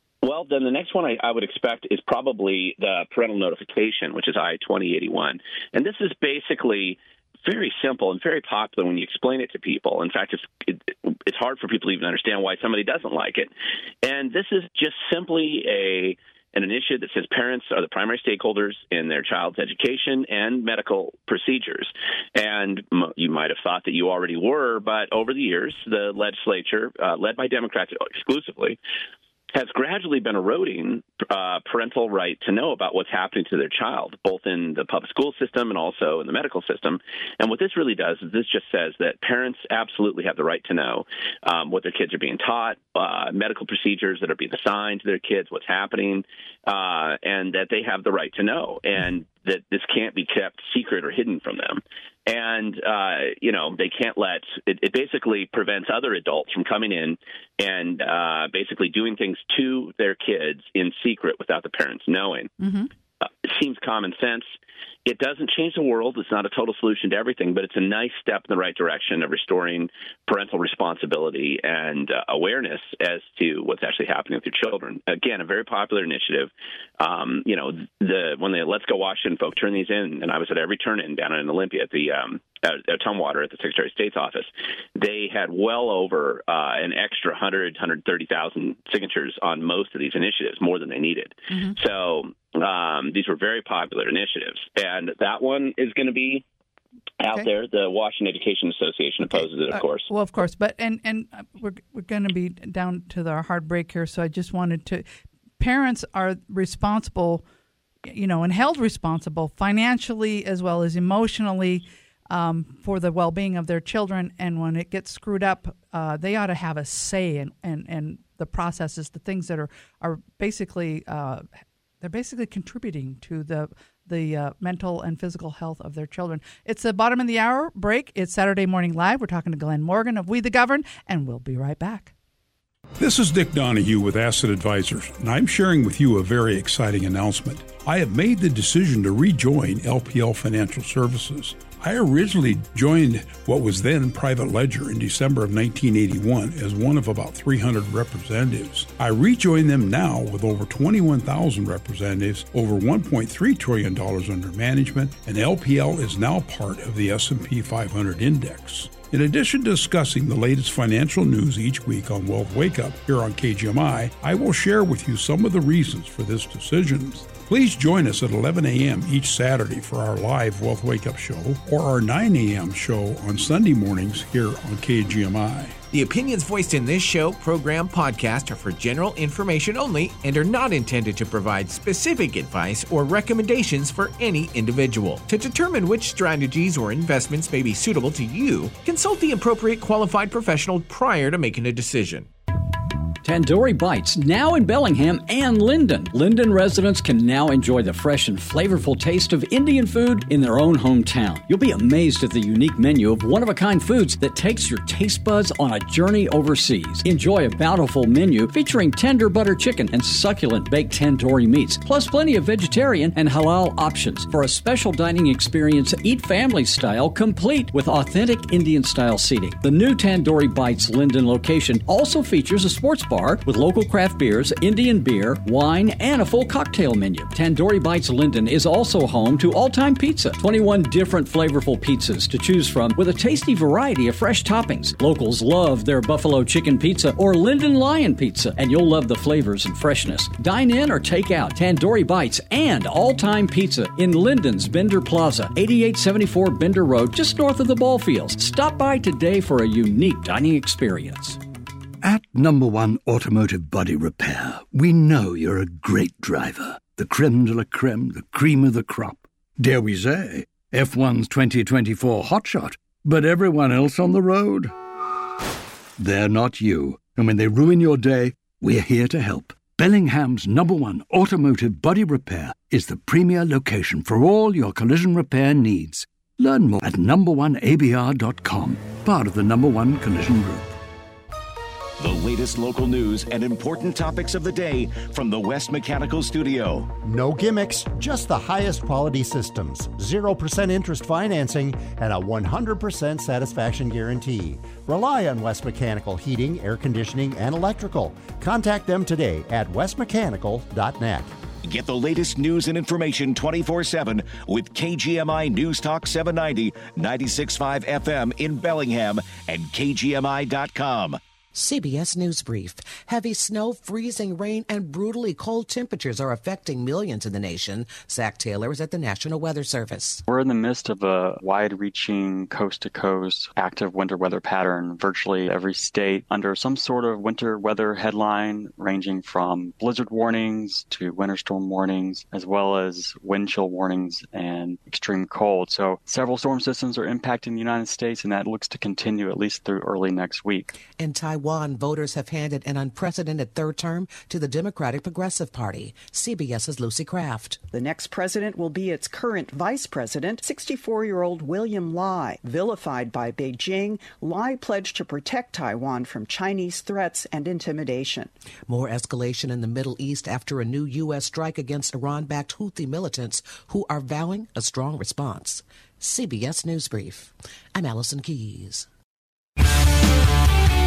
Well, then the next one I, I, would expect is probably the parental notification, which is I 2081. And this is basically very simple and very popular when you explain it to people. In fact, it's it, it's hard for people to even understand why somebody doesn't like it. And this is just simply a an initiative that says parents are the primary stakeholders in their child's education and medical procedures. And you might have thought that you already were, but over the years, the legislature, uh, led by Democrats exclusively, has gradually been eroding uh, parental right to know about what's happening to their child, both in the public school system and also in the medical system. And what this really does is this just says that parents absolutely have the right to know um, what their kids are being taught, uh, medical procedures that are being assigned to their kids, what's happening, uh, and that they have the right to know, and that this can't be kept secret or hidden from them and uh, you know they can't let it, it, basically prevents other adults from coming in and uh, basically doing things to their kids in secret without the parents knowing. Mm-hmm. Uh, it seems common sense. It doesn't change the world. It's not a total solution to everything, but it's a nice step in the right direction of restoring parental responsibility and uh, awareness as to what's actually happening with your children. Again, a very popular initiative. Um, you know, the when the Let's Go Washington folk turn these in, and I was at every turn in down in Olympia at the um, at, at Tumwater at the Secretary of State's office, they had well over uh, an extra 100, 130,000 signatures on most of these initiatives, more than they needed. Mm-hmm. So um, these were very popular initiatives, and that one is going to be out okay. there. The Washington Education Association opposes okay. it, of uh, course. Well, of course, but and and we're we're going to be down to our hard break here. So I just wanted to. Parents are responsible, you know, and held responsible financially as well as emotionally um, for the well being of their children. And when it gets screwed up, uh, they ought to have a say in, in, in, the processes, the things that are are basically uh, they're basically contributing to the the uh, mental and physical health of their children. It's the bottom of the hour break. It's Saturday Morning Live. We're talking to Glenn Morgan of We the Governed, and we'll be right back. This is Dick Donahue with Asset Advisors, and I'm sharing with you a very exciting announcement. I have made the decision to rejoin LPL Financial Services. I originally joined what was then Private Ledger in December of 1981 as one of about 300 representatives. I rejoin them now with over 21,000 representatives, over 1.3 trillion dollars under management, and LPL is now part of the S&P 500 index. In addition to discussing the latest financial news each week on Wealth Wake Up here on KGMI, I will share with you some of the reasons for this decision. Please join us at 11 a.m. each Saturday for our live Wealth Wake Up show or our 9 a.m. show on Sunday mornings here on KGMI. The opinions voiced in this show, program, podcast are for general information only and are not intended to provide specific advice or recommendations for any individual. To determine which strategies or investments may be suitable to you, consult the appropriate qualified professional prior to making a decision. Tandoori Bites, now in Bellingham and Lynden. Lynden residents can now enjoy the fresh and flavorful taste of Indian food in their own hometown. You'll be amazed at the unique menu of one of a kind foods that takes your taste buds on a journey overseas. Enjoy a bountiful menu featuring tender butter chicken and succulent baked tandoori meats, plus plenty of vegetarian and halal options. For a special dining experience, eat family style, complete with authentic Indian style seating. The new Tandoori Bites Lynden location also features a sports bar with local craft beers, Indian beer, wine, and a full cocktail menu. Tandoori Bites Lynden is also home to All Time Pizza, 21 different flavorful pizzas to choose from with a tasty variety of fresh toppings. Locals love their buffalo chicken pizza or Lynden Lion pizza, and you'll love the flavors and freshness. Dine in or take out Tandoori Bites and All Time Pizza in Lynden's Bender Plaza, 8874 Bender Road, just north of the ball fields. Stop by today for a unique dining experience. At Number One Automotive Body Repair, we know you're a great driver. The creme de la creme, the cream of the crop. Dare we say, F1's 2024 hotshot, but everyone else on the road? They're not you. And when they ruin your day, we're here to help. Bellingham's number one automotive body repair is the premier location for all your collision repair needs. Learn more at numberoneabr.com, part of the number one collision group. The latest local news and important topics of the day from the West Mechanical Studio. No gimmicks, just the highest quality systems, 0% interest financing, and a 100% satisfaction guarantee. Rely on West Mechanical Heating, Air Conditioning, and Electrical. Contact them today at westmechanical.net. Get the latest news and information 24 7 with KGMI News Talk 790, 96.5 FM in Bellingham, and KGMI.com. CBS News Brief. Heavy snow, freezing rain, and brutally cold temperatures are affecting millions in the nation. Zach Taylor is at the National Weather Service. We're in the midst of a wide reaching coast to coast active winter weather pattern. Virtually every state under some sort of winter weather headline, ranging from blizzard warnings to winter storm warnings, as well as wind chill warnings and extreme cold. So several storm systems are impacting the United States, and that looks to continue at least through early next week. In Taiwan, Taiwan, voters have handed an unprecedented third term to the Democratic Progressive Party. CBS's Lucy Craft. The next president will be its current vice president, 64 year old William Lai. Vilified by Beijing, Lai pledged to protect Taiwan from Chinese threats and intimidation. More escalation in the Middle East after a new U.S. strike against Iran backed Houthi militants who are vowing a strong response. CBS News Brief. I'm Allison Keyes.